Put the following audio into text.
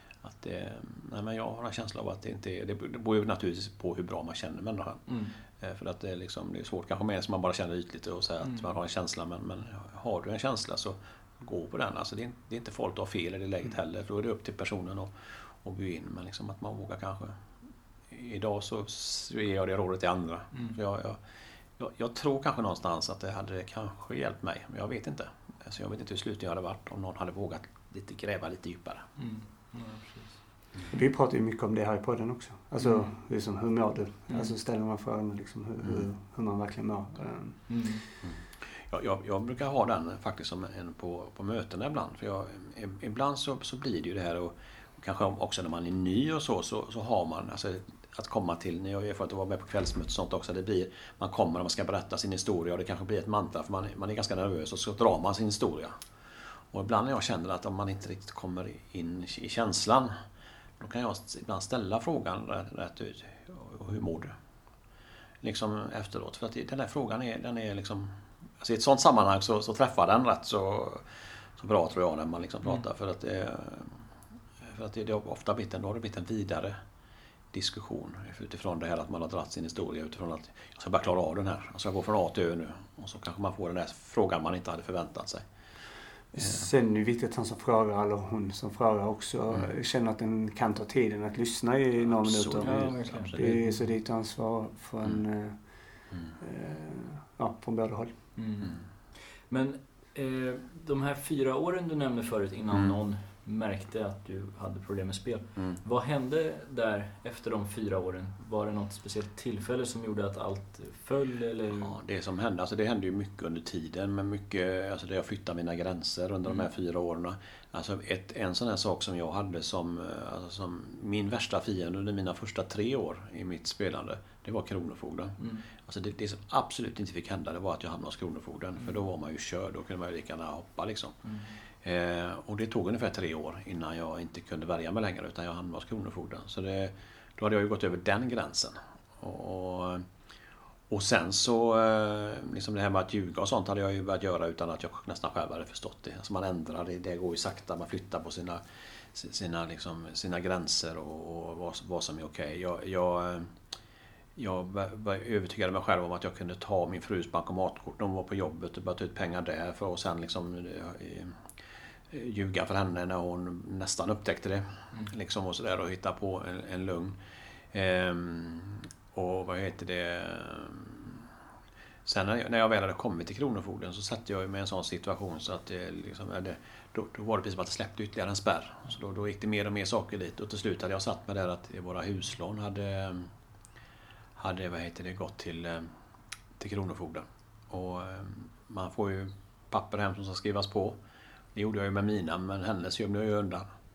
Att det, nej men jag har en känsla av att det inte är... Det beror ju naturligtvis på hur bra man känner människan. Mm. Eh, För att det är, liksom, det är svårt kanske med en som man bara känner ytligt och säga Mm. att man har en känsla. Men, men har du en känsla så gå på den. Alltså det, är, det är inte folk att ha fel i det läget heller. För då är det upp till personen att, att bjuda in. Men liksom att man vågar kanske... Idag så så ger jag det rådet till andra. Mm. För jag, jag, jag, jag tror kanske någonstans att det hade kanske hjälpt mig. Men jag vet inte. Så jag vet inte hur sluten jag hade varit om någon hade vågat lite, gräva lite djupare. Mm. Ja. Vi pratar ju mycket om det här i podden också. Alltså, Mm. liksom, hur mår du? Mm. Alltså ställer man frågan liksom, hur, hur, Mm. hur man verkligen mår. Um, Mm. Jag, jag, jag brukar ha den faktiskt som en på, på mötena ibland. För jag, ibland så, så blir det ju det här och, och kanske också när man är ny och så, så, så har man alltså, att komma till, jag har erfarit att vara med på kvällsmöte och sånt också, det blir, man kommer och man ska berätta sin historia och det kanske blir ett mantra för man, man är ganska nervös och så drar man sin historia. Och ibland när jag känner att om man inte riktigt kommer in i känslan, då kan jag ibland ställa frågan rätt, rätt ut. Hur mår du? Liksom efteråt. För att den där frågan är, den är liksom Alltså I ett sånt sammanhang så, så träffar den rätt så, så bra tror jag när man liksom Mm. pratar. För att, det, för att det, det har ofta blivit en, då har det blivit en vidare diskussion utifrån det här att man har dragit sin historia utifrån att jag ska bara klara av den här. Jag ska gå från A till Ö nu. Och så kanske man får den där frågan man inte hade förväntat sig. Sen är det viktigt att han som frågar, eller hon som frågar också, Mm. känner att den kan ta tiden att lyssna i några Absolut. minuter. Ja. Det är så ditt ansvar från, eh, Mm. eh, ja, från båda håll. Mm. Men eh, de här fyra åren du nämnde förut innan Mm. någon märkte att du hade problem med spel. Mm. Vad hände där efter de fyra åren? Var det något speciellt tillfälle som gjorde att allt föll eller? Ja, det som hände, alltså det hände ju mycket under tiden. Men mycket, alltså jag flyttade mina gränser under de här Mm. fyra åren. Alltså ett, en sån här sak som jag hade som, alltså som min värsta fiende under mina första tre år i mitt spelande. Det var Kronofogden. Mm. Alltså det, det som absolut inte fick hända det var att jag hamnade hos Kronofogden. För då var man ju körd. Då kunde man ju lika gärna hoppa liksom. Eh, och det tog ungefär tre år innan jag inte kunde värja mig längre utan jag hamnade hos Kronofogden. Så det, då hade jag ju gått över den gränsen. Och, och, sen så, eh, liksom det här med att ljuga och sånt hade jag ju börjat göra utan att jag nästan själv hade förstått det. Alltså man ändrar, det, det går ju sakta, man flyttar på sina, sina, liksom, sina gränser och, och vad, vad som är okej. Jag, jag, jag övertygade mig själv om att jag kunde ta min frus bankomatkort när hon var på jobbet och börja ta ut pengar där för att sen liksom eh, ljuga för henne när hon nästan upptäckte det. Liksom och sådär och hitta på en, en lugn. Ehm, och vad heter det? Sen när jag, när jag väl hade kommit till Kronofogden så satt jag mig i en sån situation så att det liksom, det, då, då var det precis som att det släppte ytterligare en spärr. Så då, då gick det mer och mer saker dit och till slut hade jag satt mig där att våra huslån hade, hade vad heter det, gått till, eh, till Kronofogden. Och eh, man får ju papper hem som ska skrivas på. Det gjorde jag ju med mina, men hennes gömde jag ju undan.